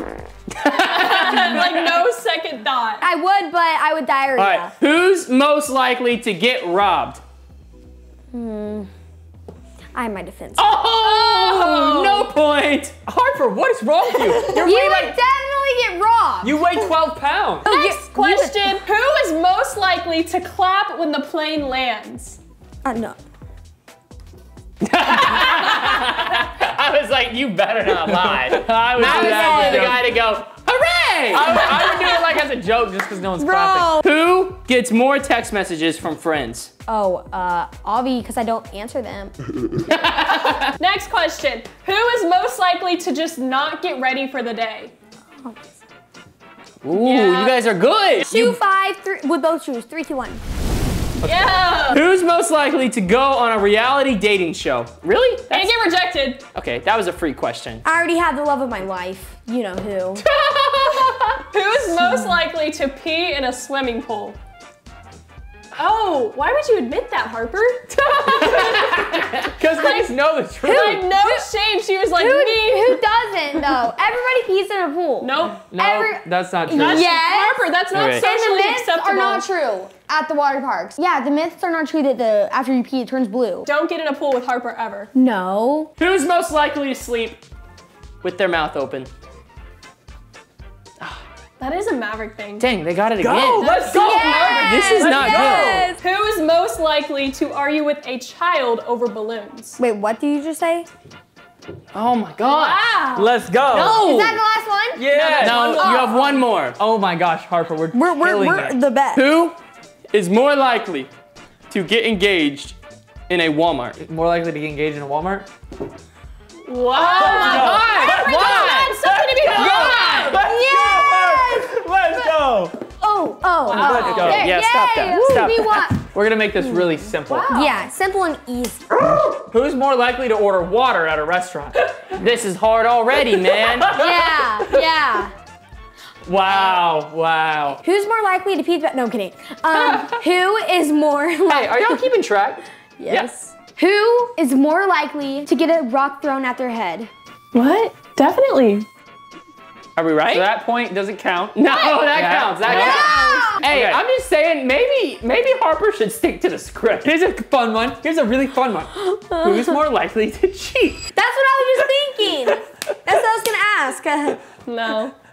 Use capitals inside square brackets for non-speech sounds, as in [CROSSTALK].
like no second thought. I would, but I would diarrhea. all right, who's most likely to get robbed? I have my defense. Oh, no point. Harper, what is wrong with you? [LAUGHS] You're you would like, definitely get robbed. you weigh 12 pounds. Oh, you- Next question: Who is most likely to clap when the plane lands? Uh, no. [LAUGHS] [LAUGHS] I was like, you better not lie. I would I was that the guy to go, hooray! I would, I would do it like as a joke just because no one's clapping. Who gets more text messages from friends? Oh, uh, Avi, because I don't answer them. [LAUGHS] Next question: Who is most likely to just not get ready for the day? Ooh, Yeah. you guys are good. Two, five, three, with both shoes. Three, two, one. Yeah. Who's most likely to go on a reality dating show? Really? And get rejected. okay, that was a free question. I already have the love of my life. You know who. [LAUGHS] Who is hmm. most likely to pee in a swimming pool? Oh, why would you admit that, Harper? Because they just know the truth. like no shame. She was like who, me. who doesn't, though? Everybody pees in a pool. Nope. No, Every- that's not true. That's Yes. Harper. That's not Okay. And the myths acceptable. are not true at the water parks. Yeah, the myths are not true that the after you pee it turns blue. Don't get in a pool with Harper ever. No. Who's most likely to sleep with their mouth open? That is a Maverick thing. Dang, they got it Go, again. let's go. This is not Yes. Who is most likely to argue with a child over balloons? Wait, what did you just say? Oh my god. Wow. Let's go. No. Is that the last one? Yeah. No, you have one more. Oh my gosh, Harper, we're, We're, we're, killing we're it. the best. Who is more likely to get engaged in a Walmart? More likely to get engaged in a Walmart? Wow. Oh Why? Oh, oh. Let's go. There, Yeah, stop yay! that. Woo, Stop we that. won. We're gonna make this really simple. Yeah, simple and easy. [GASPS] Who's more likely to order water at a restaurant? [LAUGHS] This is hard already, man. [LAUGHS] Yeah, yeah. Wow, wow. Who's more likely to pee? No, I'm kidding. Um, [LAUGHS] who is more hey, are y'all keeping track? Yes. Who is more likely to get a rock thrown at their head? What? Definitely. Are we right? So that point doesn't count. no, that Yeah. counts. That Yeah. counts. Hey, Okay. I'm just saying, maybe maybe Harper should stick to the script. Here's a fun one. Here's a really fun one. Who's [LAUGHS] more likely to cheat? That's what I was just thinking. That's what I was gonna ask. [LAUGHS] No.